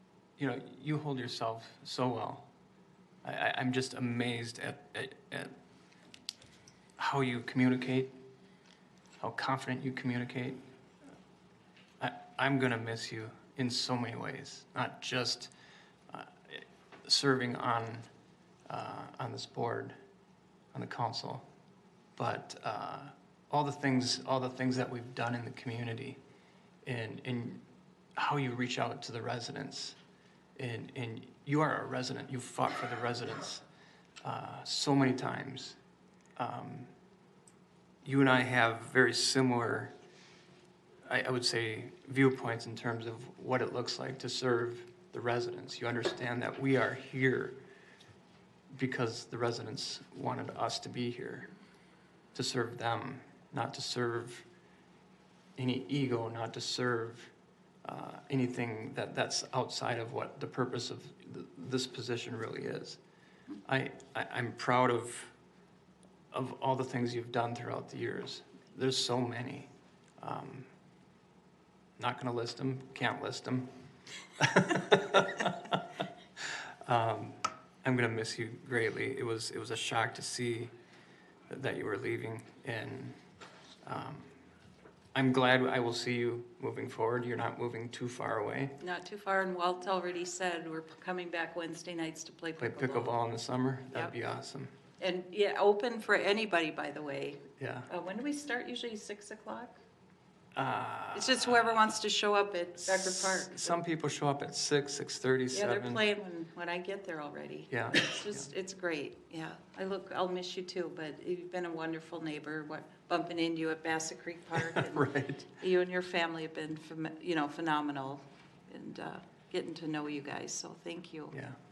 You know, you hold yourself so well. I, I, I'm just amazed at, at, at how you communicate, how confident you communicate. I, I'm gonna miss you in so many ways, not just uh, serving on uh, on this board, on the council, but uh, all the things all the things that we've done in the community, and and how you reach out to the residents, and and you are a resident. You fought for the residents uh, so many times. Um, you and I have very similar I, I would say viewpoints in terms of what it looks like to serve the residents. You understand that we are here because the residents wanted us to be here, to serve them, not to serve any ego, not to serve uh, anything that, that's outside of what the purpose of th- this position really is. I, I, I'm proud of, of all the things you've done throughout the years. There's so many. Um, not going to list them, can't list them. um, I'm going to miss you greatly. It was it was a shock to see that you were leaving, and um, I'm glad I will see you moving forward. You're not moving too far away. Not too far, and Walt already said we're coming back Wednesday nights to play Play pickleball. pickleball in the summer. Yep. That'd be awesome. And, yeah, open for anybody, by the way. Yeah. Uh, when do we start? Usually six o'clock? Uh, It's just whoever wants to show up at Becker Park. Some people show up at six, six thirty, Yeah, they're seven. playing when, when I get there already. Yeah. It's just, it's great, yeah. I look, I'll miss you too, but you've been a wonderful neighbor, what, bumping into you at Bassett Creek Park. and Right. You and your family have been, phem- you know, phenomenal, and, uh, getting to know you guys, so thank you. Yeah.